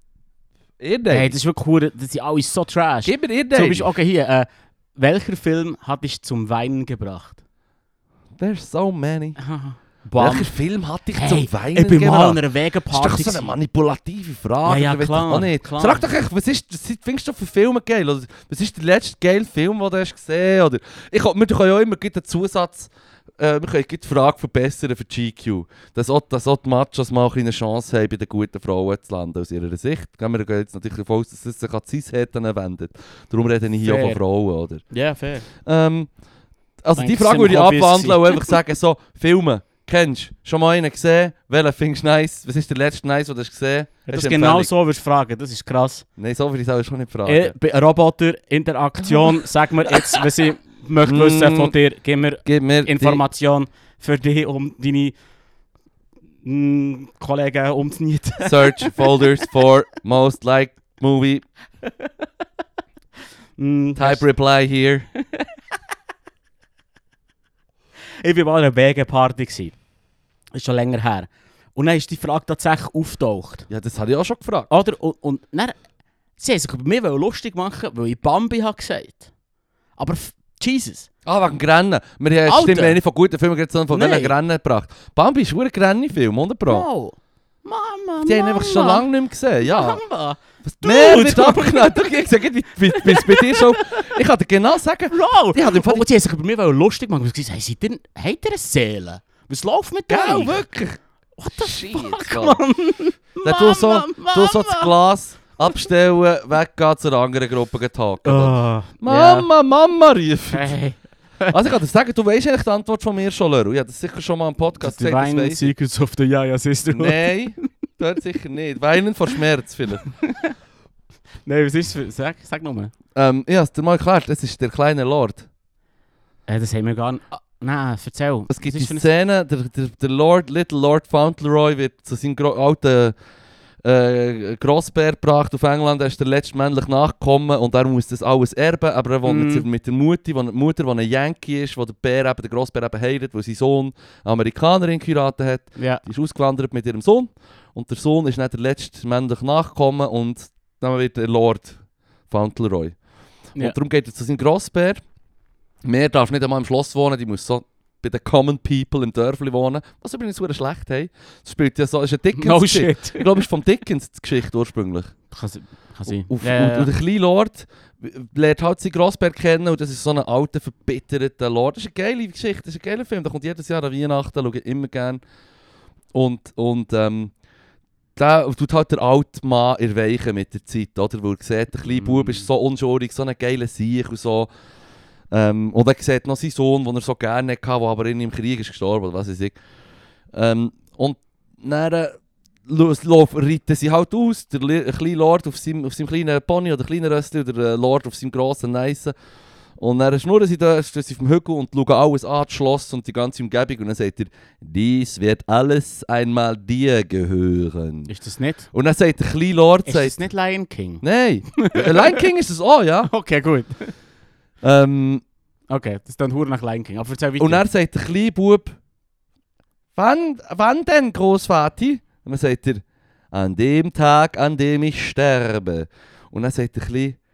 Ihr Hey. denkt. das ist wirklich hure... Das sind alle so trash. Gib mir ihr Zum Beispiel, denkt. okay, hier. Äh, welcher Film hat dich zum Weinen gebracht? There's so many. Welcher Bam. Film hat dich Hey, zum Weinen ich bin mal gebracht? an Das einer ist doch so Wegenparty. eine gewesen. manipulative Frage. Ja, ja, ich weiss klar, doch auch nicht. klar. Sag doch echt, was ist, was findest du für Filme geil? Oder was ist der letzte geile Film, den du hast gesehen hast? Ich, wir können ja auch immer gleich einen Zusatz, äh, wir können gleich die Frage verbessern für die GQ. Dass auch, dass auch die Machos mal ein bisschen eine Chance haben, bei den guten Frauen zu landen, aus ihrer Sicht. Gehen wir gehen jetzt natürlich davon aus, dass es sich an die Zeishätten wendet. Darum rede ich hier auch von Fair. Frauen, oder? Ja, fair. Ähm, also Denke, die Frage sind würde ich Hobbys abwandeln gewesen. und einfach sagen, so, Filme, kennst du? Schon mal einen gesehen? Welchen findest du nice? Was ist der letzte nice, den du hast gesehen Ja, Hast? das du genau Empfehlung? so würdest du fragen. Das ist krass. Nein, so würde ich es auch schon nicht fragen. Äh, bei Roboter, Interaktion, sag mir jetzt, was ich möchte Mm. wissen von dir. Gib mir Gib mir die- eh, Information für dich, um deine mm, Kollegen umzunieten. Search Folders for most liked movie. Mm, Type reply here. Ich war mal an einer Wegenparty. gewesen. Ist schon länger her. Und dann ist die Frage tatsächlich auftaucht. Ja, das habe ich auch schon gefragt. Oder? Und, und dann, sie haben sich über mich lustig machen, weil ich Bambi habe gesagt. Aber f- Jesus. Ah, wegen Grennen. Wir haben Alter. stimmt, wir haben nicht von guten Filmen geredet, sondern von Nein. welchen Grennen gebracht. Bambi ist ein Grennen-Film, 100 Pro. Wow. Mama, Die haben Mama. einfach schon lange nicht mehr gesehen, ja. Mama. Was mehr Dude. wird abgeknallt. Du, Ich sage, wie wie- wie es bei dir schon... Ich kann dir genau sagen, Bro! Ich hab den Fall- Und sie haben sich über mich wollen lustig gemacht. Ich habe gesagt, hey, seid ihr, habt ihr eine Seele? Was läuft mit Gell, euch? wirklich? What the shit, Fuck, Mann. Dann du so, Mama, du so das Mama. Glas abstellen, weggehen zur anderen Gruppe getagen. Ah, Mama, Mama rief. ja. Hey, Also ich kann dir sagen, du weißt eigentlich die Antwort von mir schon, Leru. Ich habe das sicher schon mal im das Podcast gesagt, das Divine weiss ich. Secrets of the Yaya Sister. Nein, dort sicher nicht. Weinen vor Schmerz vielleicht. Nein, was ist für... Sag, sag nochmal. ähm, ich habe es dir mal erklärt, es ist der kleine Lord. Äh, das haben wir gar nicht... Ah, nein, erzähl. Es gibt Was die ist für eine- Szene, der, der, der Lord, Little Lord Fauntleroy wird zu seinem gro- alten äh, Grossbär gebracht auf England, er ist der letzte männlich nachgekommen und er muss das alles erben, aber er wohnt Mhm. jetzt mit der Mutti, wo- Mutter, die ein Yankee ist, wo der Bär eben, der Grossbär eben heiratet, weil sein Sohn eine Amerikanerin geheiratet hat. Ja. Die ist ausgewandert mit ihrem Sohn und der Sohn ist nicht der letzte männlich nachgekommen und dann wird er Lord Fauntleroy. Ja. Und darum geht er zu seinem Grossbär. Mehr darf nicht einmal im Schloss wohnen, die muss so bei den Common People im Dörfli wohnen, was übrigens sehr schlecht hey. Das spielt ja so, ist eine Dickens No shit. Ich glaube, es ist vom Dickens die Geschichte ursprünglich. Kann se- kann sein. Auf, Ja, ja, und, ja. und der kleine Lord lernt halt seinen Grossbär kennen und das ist so ein alter, verbitterter Lord. Das ist eine geile Geschichte, das ist ein geiler Film. Da kommt jedes Jahr an Weihnachten, schaue ich immer gern. Und, und ähm, da tut halt der alte Mann erweichen mit der Zeit, oder? Weil er sieht, der kleine Mm. Bub ist so unschuldig, so ein geiler Sieg und so. Ähm, und er sieht noch seinen Sohn, den er so gerne hatte, der aber in im Krieg ist gestorben, oder was weiß ich. Ähm, und dann äh, los- lauf- reiten sie halt aus, der li- kleine Lord auf seinem, auf seinem kleinen Pony oder kleinen Rössli oder äh, Lord auf seinem grossen Neissen. Und dann schnurren sie da, stehen sie auf dem Hügel und schauen alles an, das Schloss und die ganze Umgebung. Und dann sagt er, dies wird alles einmal dir gehören. Ist das nicht? Und dann sagt der kleine Lord, Ist sagt, das nicht Lion King? nein, Äh, Lion King ist es auch, ja. Okay, gut. Ähm, Okay, das ist dann hure nach Lion King. Aber erzähl weiter. und dann sagt der kleine Bub, wann, wann denn, Großvati? Und dann sagt er, an dem Tag, an dem ich sterbe. Und dann sagt der kleine,